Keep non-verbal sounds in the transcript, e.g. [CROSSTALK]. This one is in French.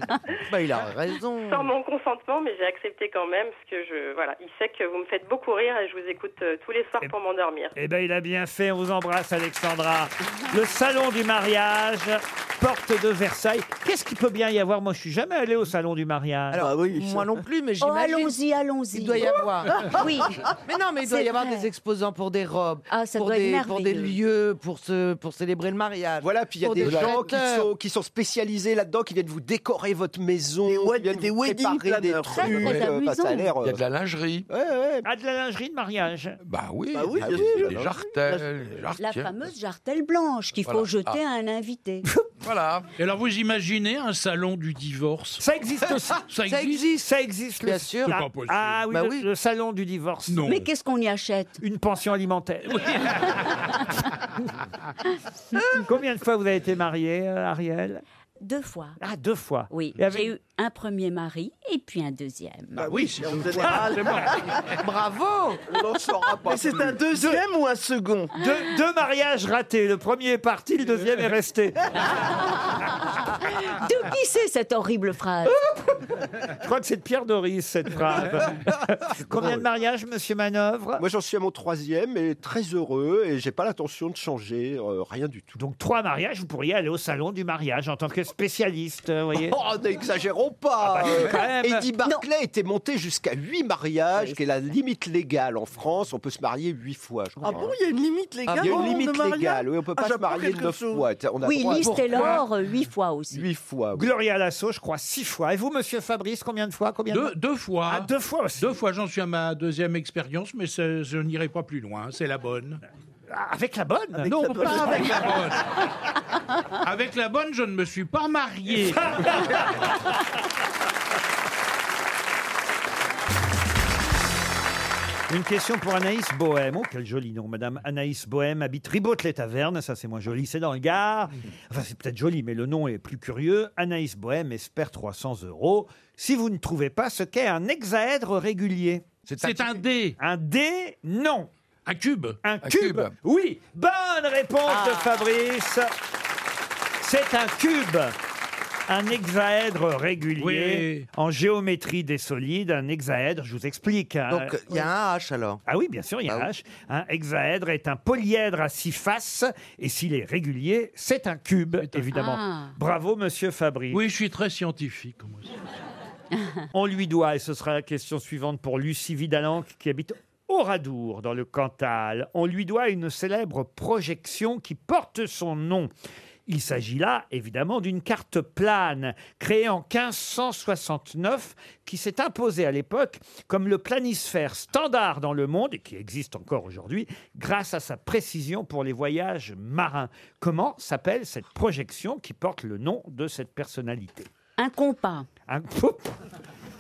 Bah, il a raison. Hmm. Sans mon consentement, mais j'ai accepté quand même parce que je voilà, il sait que vous me faites beaucoup rire et je vous écoute euh, tous les soirs pour m'endormir. Eh ben il a bien fait, on vous embrasse Alexandra. Le salon du mariage, porte de Versailles. Qu'est-ce qui peut bien y avoir Moi je suis jamais allé au salon du mariage. Moi non plus, mais Oh, j'imagine. allons-y, allons-y. Il doit y avoir. [LAUGHS] Oui. [LAUGHS] Mais non, mais il doit C'est y avoir vrai. Ah, des exposants pour des robes, ça pour, doit des, être pour des merveilleux. lieux, pour, ce, pour célébrer le mariage. Voilà, puis il y a pour des, gens qui chanteurs. sont, qui sont spécialisés là-dedans, qui viennent vous décorer votre maison, qui viennent des vous wedding préparer des planners. trucs. Ça, c'est euh, bah, ça a l'air, Il y a de euh, la lingerie. Ah de la lingerie de mariage Bah oui, Bah oui, bah bien oui, sûr. des jartelles. des La jarretières. fameuse jartelle blanche qu'il faut Voilà. jeter à un invité. Voilà. Et alors, vous imaginez un salon du divorce Ça existe aussi. Ça existe. Ça existe. Bien le- sûr. la- C'est pas possible. Ah oui, Bah le, oui. le salon du divorce. Non. Mais qu'est-ce qu'on y achète Une pension alimentaire. Combien de fois vous avez été marié, euh, Ariel Deux fois. Ah, deux fois. Oui, Et avec- j'ai eu un premier mari et puis un deuxième. Bah oui, c'est En général. [LAUGHS] Bravo On n'en saura pas Mais Ah, c'est plus. un deuxième ou un second Ah, deux, deux mariages ratés. Le premier est parti, le deuxième est resté. De qui c'est cette horrible phrase [LAUGHS] Je crois que c'est de Pierre Doris, [LAUGHS] cette phrase. Combien de mariages, monsieur Manœuvre Moi, j'en suis à mon troisième et très heureux et j'ai pas l'intention de changer euh, rien du tout. Donc, trois mariages, vous pourriez aller au salon du mariage en tant que spécialiste, vous voyez. [LAUGHS] Oh, n'exagérons pas Ah bah, euh, quand même. Eddie Barclay était monté jusqu'à 8 mariages, qui est la limite légale en France. On peut se marier 8 fois, je crois. Ah bon, il y a une limite légale Il y a au nombre une de limite mariages légale, oui, on peut Ah, pas se j'apprends marier quelque 9 chose. fois. On a Oui, droit à- Lise Taylor, euh, huit fois aussi. Huit fois. oui. Gloria Lasso, je crois, six fois. Et vous, monsieur Fabrice, combien de fois combien de- Deux, deux fois. Ah, deux fois aussi. Deux fois, j'en suis à ma deuxième expérience, mais c'est- je n'irai pas plus loin. C'est la bonne. Avec la bonne Non, la bonne. pas avec la bonne. avec la bonne, je ne me suis pas [LAUGHS] marié. Une question pour Anaïs Bohème. Oh, quel joli nom, madame. Anaïs Bohème habite Ribaute-les-Tavernes. Ça, c'est moins joli. C'est dans le Gard. Enfin, c'est peut-être joli, mais le nom est plus curieux. Anaïs Bohème espère 300 euros si vous ne trouvez pas ce qu'est un hexaèdre régulier. C'est un dé. Un dé, non. Un cube. Un cube, oui. Bonne réponse de Fabrice. C'est un cube. Un hexaèdre régulier Oui. en géométrie des solides. Un hexaèdre, je vous explique. hein. Donc, il y a un H alors. Ah oui, bien sûr, il y a un H. Un hexaèdre est un polyèdre à six faces, et s'il est régulier, c'est un cube, évidemment. Ah. Bravo, monsieur Fabrice. Oui, je suis très scientifique. moi. On lui doit, et ce sera la question suivante pour Lucie Vidalanc, qui habite Oradour, dans le Cantal. On lui doit une célèbre projection qui porte son nom. Il s'agit là, évidemment, d'une carte plane, créée en 1569, qui s'est imposée à l'époque comme le planisphère standard dans le monde, et qui existe encore aujourd'hui, grâce à sa précision pour les voyages marins. Comment s'appelle cette projection qui porte le nom de cette personnalité Un compas. un, [LAUGHS] Poup